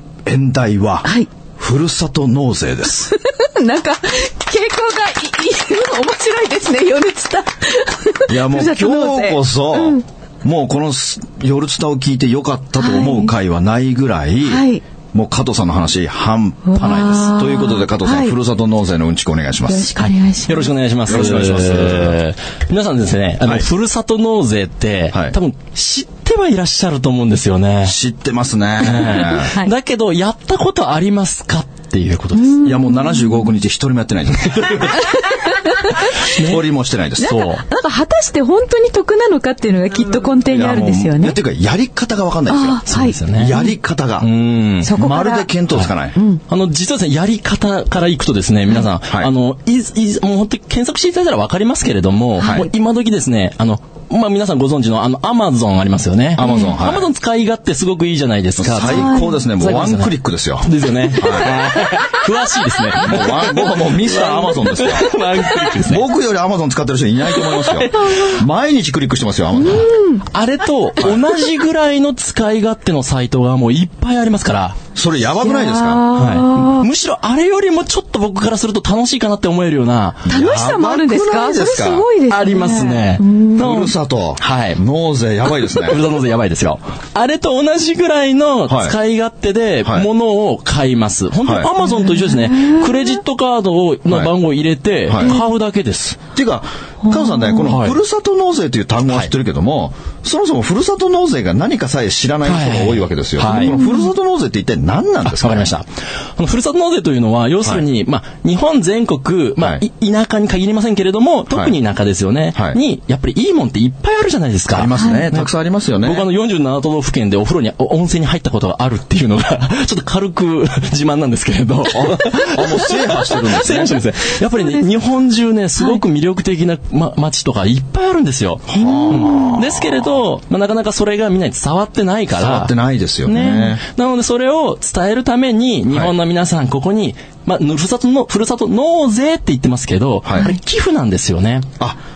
演題は、ふるさと納税です。 なんか、傾向が面白いですね、夜つた。いや、もう今日こそ、もうこの「夜ツタ」を聞いてよかったと思う回はないぐらい、はい、もう加藤さんの話半端ないです。ということで加藤さん、はい、ふるさと納税のうんちくお願いします。よろしくお願いします。よろしくお願いします。皆さんですね、あの、はい、ふるさと納税って、多分知ってはいらっしゃると思うんですよね。知ってますね。だけど、やったことありますかっていうことです。いや、もう75億日一人もやってないです。 一人もしてないです。そう。なんか果たして本当に得なのかっていうのがきっと根底にあるんですよね。っていうか、やり方がわかんないですよ。そうですよね。やり方が。まるで見当つかない。あの、実はですね、やり方からいくとですね、皆さん、あの、い、い、もう本当に検索していただいたらわかりますけれども、今時ですね、あの、まあ皆さんご存知のあの、アマゾンありますよね。アマゾン、アマゾン使い勝手すごくいいじゃないですか。最高ですね。もうワンクリックですよ。ですよね。詳しいですね。もうワン、僕はもうミスターアマゾンですよ。ワンクリックですね。僕よりアマゾン使ってる人いないと思いますよ。毎日クリックしてますよ、アマゾン。あれと同じぐらいの使い勝手のサイトがもういっぱいありますから。それやばくないですかはい。むしろあれよりもちょっと僕からすると楽しいかなって思えるような。楽しさもあるんですかそれすごいですね。ありますね。さと、はい、納税やばい ですね。ふるさと納税やばいですよ。あれと同じぐらいの使い勝手で物を買います。本当アマゾンと一緒ですね。クレジットカードをの番号を入れて買うだけです。っていうか、加藤さんね、このふるさと納税という単語は知ってるけども、そもそもふるさと納税が何かさえ知らない人が多いわけですよ。このふるさと納税って一体何何なんですか、ね、わかりました。あの、ふるさと納税というのは、要するに、はい、まあ、日本全国、まあ、はい、田舎に限りませんけれども、特に田舎ですよね。はい、に、やっぱりいいもんっていっぱいあるじゃないですか。ありますね。たくさんありますよね。僕あの、47都道府県でお風呂に、温泉に入ったことがあるっていうのが ちょっと軽く自慢なんですけれど。あ、もう制覇してるんですね。 制覇してるんですね。やっぱりね、日本中ね、すごく魅力的な、ま、街とかいっぱいあるんですよ。うん、ですけれど、まあ、なかなかそれがみんなに伝わってないから。伝わってないですよね。ねなので、それを伝えるために、日本の皆さん、ここに、まあ、ふるさとの、ふるさと納税って言ってますけど、はい、あれ寄付なんですよね。あ